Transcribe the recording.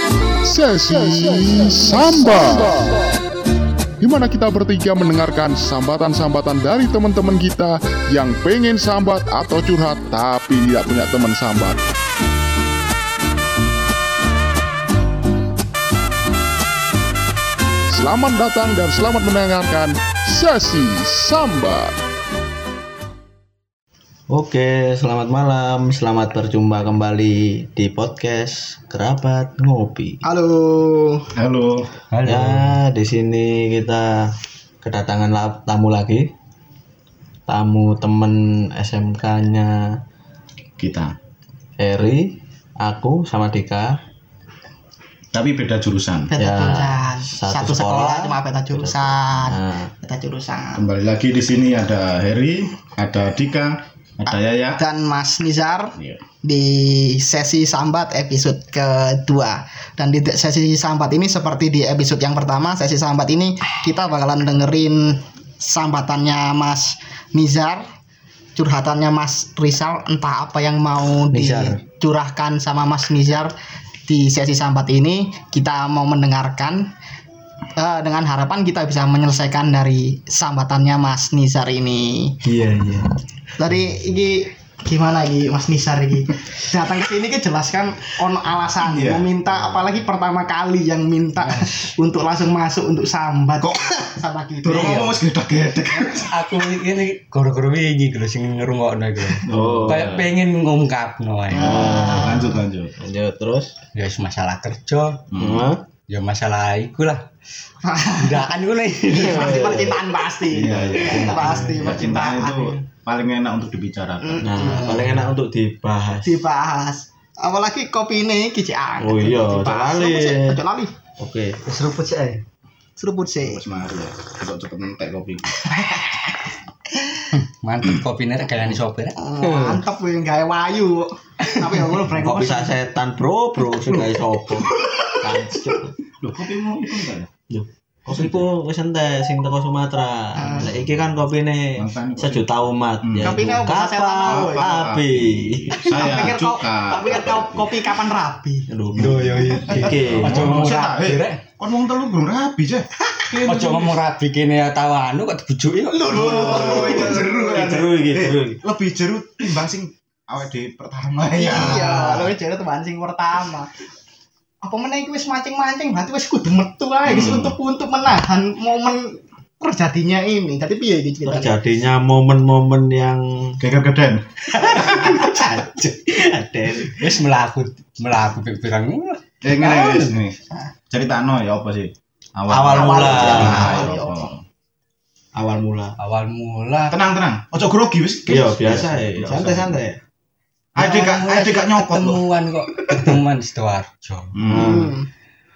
Sesi Samba di mana kita bertiga mendengarkan sambatan-sambatan dari teman-teman kita yang pengen sambat atau curhat tapi tidak punya teman sambat. Selamat datang dan selamat mendengarkan Sesi Sambat. Oke, selamat malam. Selamat berjumpa kembali di podcast Kerabat Ngopi. Halo. Halo, Ya, di sini kita kedatangan la- tamu lagi. Tamu temen SMK-nya kita. Eri, aku sama Dika. Tapi beda jurusan. Peta Ya, jurusan. satu Satu sekolah. sekolah cuma peta jurusan. Nah, Peta jurusan. Kembali lagi di sini ada Heri, ada Dika, ada Yaya. Dan Mas Nizar Iya. di sesi sambat episode kedua. Dan di sesi sambat ini seperti di episode yang pertama, sesi sambat ini kita bakalan dengerin sambatannya Mas Nizar, curhatannya Mas Rizal, entah apa yang mau Nizar. dicurahkan sama Mas Nizar di sesi sambat ini kita mau mendengarkan Eh, dengan harapan kita bisa menyelesaikan dari sambatannya Mas Nizar ini. iya iya. Tadi ini gimana iki Mas Nizar ini datang ke sini ki jelaskan on alasan Iya. meminta apalagi pertama kali yang minta untuk langsung masuk untuk sambat kok sama kita. Dorong Iya. ngomong wis gedek-gedek. aku ini goro-goro wingi gitu loh sing ngrungokno iku. Oh. Kayak pengen ngungkapno ae. Oh, lanjut lanjut. Hmm. Lanjut terus. Ya wis masalah kerja, Nah, ya masalah iku lah. Ndakan iku lah. Iya, pasti percintaan pasti. Iya, iya. Pasti Ya, cinta percintaan. itu paling enak untuk dibicarakan. Nah, paling enak untuk dibahas. Dibahas. Apalagi kopi ini kici anget. Oh iya, Dibahas. cok lali. Cok lali. Oke. Seruput sih. eh. Seruput sih. Wis mari ya. Kita cepet nentek kopi. Mantep kopine rek kalian sopir. mantap yang gaya wayu tapi ya gue brengkok Kok bisa setan, Bro? Bro, sing gawe sopo? Kancuk. Loh, kopi mau itu enggak ya? Kopi ku gitu. wis entek sing teko Sumatera. Lah iki kan kopine Mantan kopi. sejuta umat Hmm. ya. Ah. Kopine apa? Setan kapal apa? api. Ah, Saya ya. pikir kau Cuka. tapi kan kau kopi kapan rapi Lho, yo yo. iki. Ojo ngomong rabi rek. Kon wong telu belum rabi, Cek. Ojo ngomong rabi kene ya tahu anu kok dibujuki kok. Oh, iki jeru. Iki jeru, iki jeru. Lebih jeru timbang sing awake dhewe pertama ya. iya lo jadi teman sing pertama apa meneh iki wis mancing-mancing berarti wis kudu metu ae wis untuk untuk menahan momen terjadinya ini tapi piye iki ceritanya Terjadinya momen-momen yang Geger-geden. ada Wis melaku melaku pirang ngono. Eh Iya, ngene wis nih. Ceritano ya apa sih? Awal mula. Ah, ya Awal apa? awal mula. Awal mula Tenang tenang. Ojo grogi wis. Iya, biasa ya. ya. Santai-santai. Ade gak ade gak nyokot lho. ketemuan kok ketemuan di Sidoarjo. Hmm. Hmm.